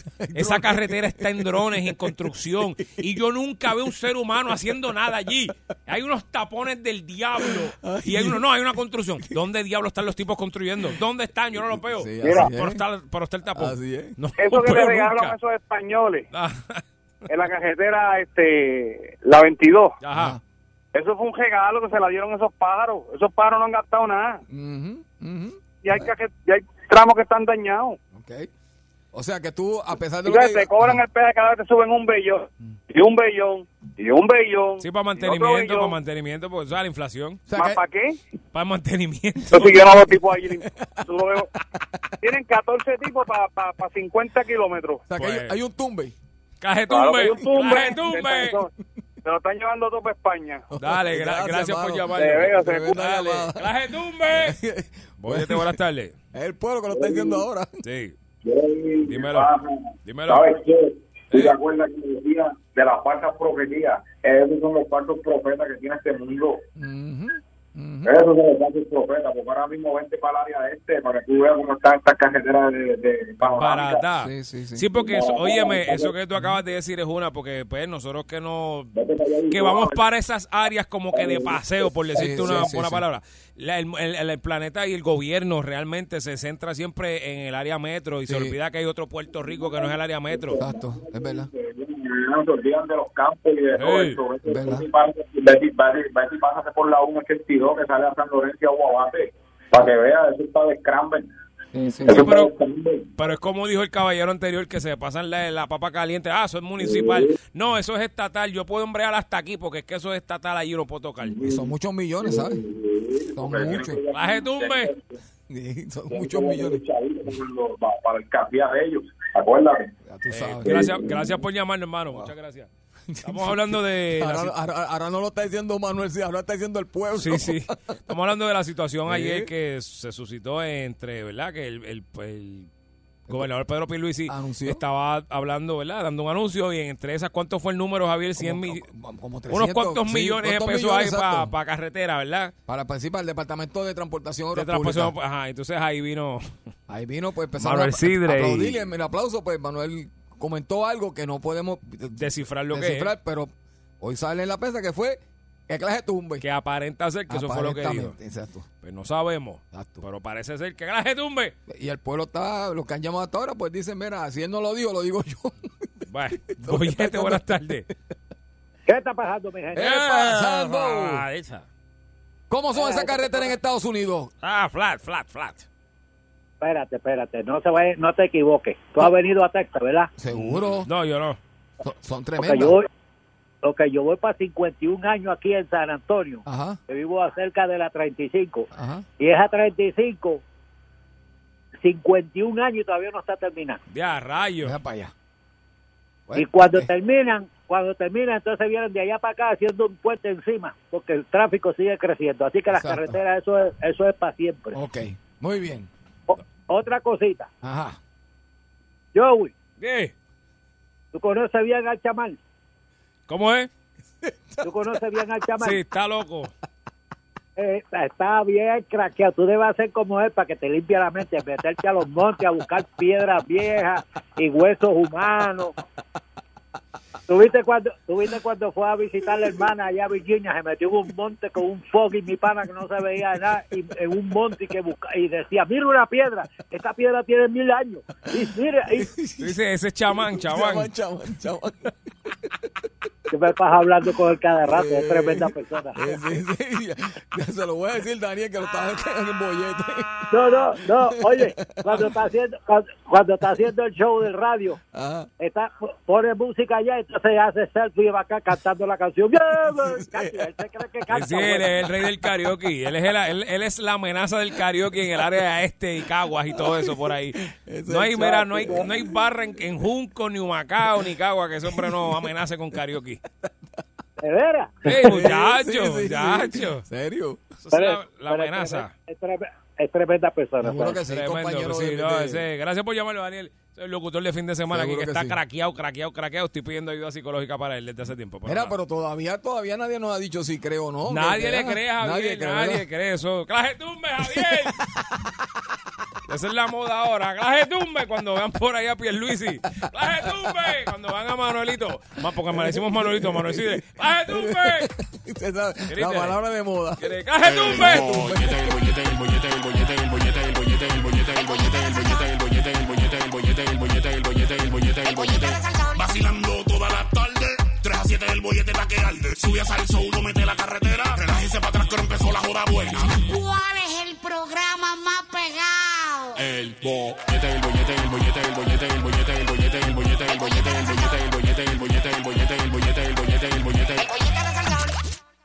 esa carretera está en drones, en construcción, y yo nunca veo un ser humano haciendo nada allí. Hay unos tapones del diablo, y hay uno, no, hay una construcción. ¿Dónde diablo están los tipos construyendo? ¿Dónde están? Yo no los veo. Sí, así Mira. es. Pero está, pero está el tapón. Así es. No Eso los que le veo regalaron nunca. a esos españoles Ah, en la carretera este la 22. Ajá. Eso fue un regalo que se la dieron esos pájaros. Esos pájaros no han gastado nada. Ujú, ujú, Y hay, caje- y hay tramos que están dañados. ok. O sea que tú, a pesar de lo Fíjate, que... te cobran el peaje cada vez te suben un bellón. Y un bellón. Y un bellón. Sí, para Y otro mantenimiento, bellón. para mantenimiento, porque ¿sabes? la inflación. o sea ¿Más que- para qué? Para mantenimiento. Entonces yo no veo tipo allí. Tú lo veo. Tienen 14 tipos para 50 kilómetros. o sea que hay, Pues. hay un tumbe. Claro que hay Cajetumbe. un tumbe. Cajetumbe. Se lo están llevando todo para España. Dale, gra- gracias, por mano. llamar. De veras, se Tremenda Dale. llamada. Cajetumbe. Oye, te buenas tardes. Es el pueblo que lo está diciendo ahora. Sí. Dímelo. Dímelo. Dímelo. ¿Sabes qué? ¿Tú te acuerdas que decía de las falsas profecías? Esos son los falsos profetas que tiene este mundo. Ujú, ujú. Esos son los falsos profetas. Porque ahora mismo vente para el área este para que tú veas cómo están estas carreteras de, de panorámicas. Barata. Sí, sí, sí. Sí, porque, eso, óyeme, eso que tú acabas de decir es una, porque pues nosotros que no, Vete para allá y que tú vamos vas a ver. para esas áreas como que de paseo, por decirte Sí, una, sí, sí, una sí. palabra. La- el, el- el planeta y el gobierno realmente se centra siempre en el área metro y se Sí. olvida que hay otro Puerto Rico que no es el área metro. Exacto, es verdad. No se olvidan de los campos y de todo Ey, eso. Vete, ¿verdad? vete y pasa- vete y- vete- vete y pásate por la 182 que sale a San Lorenzo y a Guabate para que veas, eso está de Scramble. Eso está pero- de Scramble. Pero es como dijo el caballero anterior que se pasan la, la papa caliente. Ah, eso es municipal. No, eso es estatal. Yo puedo hombrear hasta aquí porque es que eso es estatal. Allí no puedo tocar. Y son muchos millones, ¿sabes? Son muchos. Baje tumbe. Sí, Son Tienen muchos que millones. tener chavitos para los- para- Para el café de ellos, acuérdate. Ya tú Eh, sabes. gracias, gracias por llamarnos, hermano. Muchas gracias. Estamos hablando de. la Ahora, si- ahora- ahora no lo está diciendo Manuel, sí, ahora está diciendo el pueblo. Sí, sí. Estamos hablando de la situación Sí. ayer que se suscitó entre, ¿verdad? Que el, el- el gobernador Pedro Pierluisi Anunció. estaba hablando, ¿verdad? Dando un anuncio y entre esas, ¿cuánto fue el número, Javier? 100 Como- mil- como- como Unos 300, cuantos sí, millones de ¿cuántos pesos millones, hay para exacto? carretera, ¿verdad? Para participar del Departamento de Transportación De Obras transportación, Públicas. ajá, entonces ahí vino. Ahí vino, pues empezaron Manuel a- Sidre a y- aplaudirle. En el aplauso, pues Manuel comentó algo que no podemos Descifrar lo que descifrar, pero hoy sale en la prensa que fue Que clase tumbe. Que aparenta ser que eso fue lo que dijo. Aparentemente, exacto. Pues no sabemos. Pero parece ser que clase tumbe. Y el pueblo está, los que han llamado hasta ahora, pues dicen, mira, si él no lo digo, lo digo yo. Bueno, Bollete, buenas tardes. ¿Qué está pasando, mi gente? ¡Eh, ¿Qué pasando? Ah, esa. ¿Cómo son Ah, esas esa carreteras en Estados Unidos? Ah, flat, flat, flat. Espérate, espérate, no, se vaya- no te equivoques. Tú has venido a Texas, ¿verdad? Seguro. No, yo no. Son, son Porque tremendas. yo, voy- porque yo voy para 51 años aquí en San Antonio. Ajá. que vivo cerca de la 35. Ajá. Y esa 35, 51 años y todavía no está terminada. Ya, rayos. Deja para allá. y cuando eh. terminan, cuando terminan, entonces vienen de allá para acá haciendo un puente encima, porque el tráfico sigue creciendo. Así que las Exacto. carreteras, eso es, eso es para siempre. Ok, muy bien. Otra cosita, Ajá. Joey, ¿Qué? ¿tú conoces bien al chamal? ¿Cómo es? ¿Tú conoces bien al chamal? Sí, está loco. Eh, está bien craqueado. Tú debes hacer como él para que te limpie la mente, meterte a los montes a buscar piedras viejas y huesos humanos. ¿Tuviste cuando, tuviste cuando fue a visitar la hermana allá a Virginia? Se metió en un monte con un fog y mi pana que no se veía de nada, y, en un monte y, que busca, y decía, mira una piedra, esta piedra tiene mil años. Y mira, y, Tú dices, ese es chamán, chamán. Chamán, chamán. tú me vas hablando con él cada rato, es tremenda persona. Eh, sí, sí, ya- ya se lo voy a decir, Daniel, que lo Ah. estaba quedando en bollete. No, no, no, oye, cuando está haciendo, cuando, cuando está haciendo el show del radio, Ah, está pone música allá, entonces hace selfie y va acá cantando la canción. Él se cree que canta. Pues Sí, él es el rey del karaoke. Él es, el- él- él es la amenaza del karaoke en el área este y Caguas y todo eso por ahí. No hay, mira, no hay, no hay barra en, en Junco, ni Humacao, ni Caguas que ese hombre no amenace con karaoke. ¿De veras? Ey, Eh, muchacho, Sí, sí, sí. muchacho. ¿En serio? Eso es Pero- la, la pero amenaza. Es, treme- es tremenda persona. Seguro que sí, Tremendo, compañero. sí, de- no, de- ese- gracias por llamarlo, Daniel. Soy el locutor de fin de semana aquí Seguro que, que está sí. craqueado, craqueado, craqueado. Estoy pidiendo ayuda psicológica para él desde hace tiempo. pero Mira, nada. pero todavía, todavía nadie nos ha dicho si creo o no. Nadie ¿verdad? le cree, a Javier. Nadie, ¿verdad? cree eso. ¡Claje tumbe, Javier! Esa es la moda ahora. ¡Claje tumbe! Cuando vean por ahí a Pierluisi. ¡Claje tumbe! Cuando van a Manuelito. Más porque amanecimos Manuelito. Manuel dice ¡Claje tumbe! Usted sabe, La Grítale. palabra de moda. ¡Que ¡Claje tumbe! Vacilando toda la tarde, 3 a 7 del bollete pa' que arde. Sube a salso, uno mete la carretera, relájese para atrás que ahora empezó la joda buena. ¿Cuál es el programa más pegado? El bollete, el bollete, el bollete, el bollete, el bollete, el bollete, el bollete, el bollete, el bollete, el bollete, el bollete, el bollete, el bollete, el bollete, el bollete.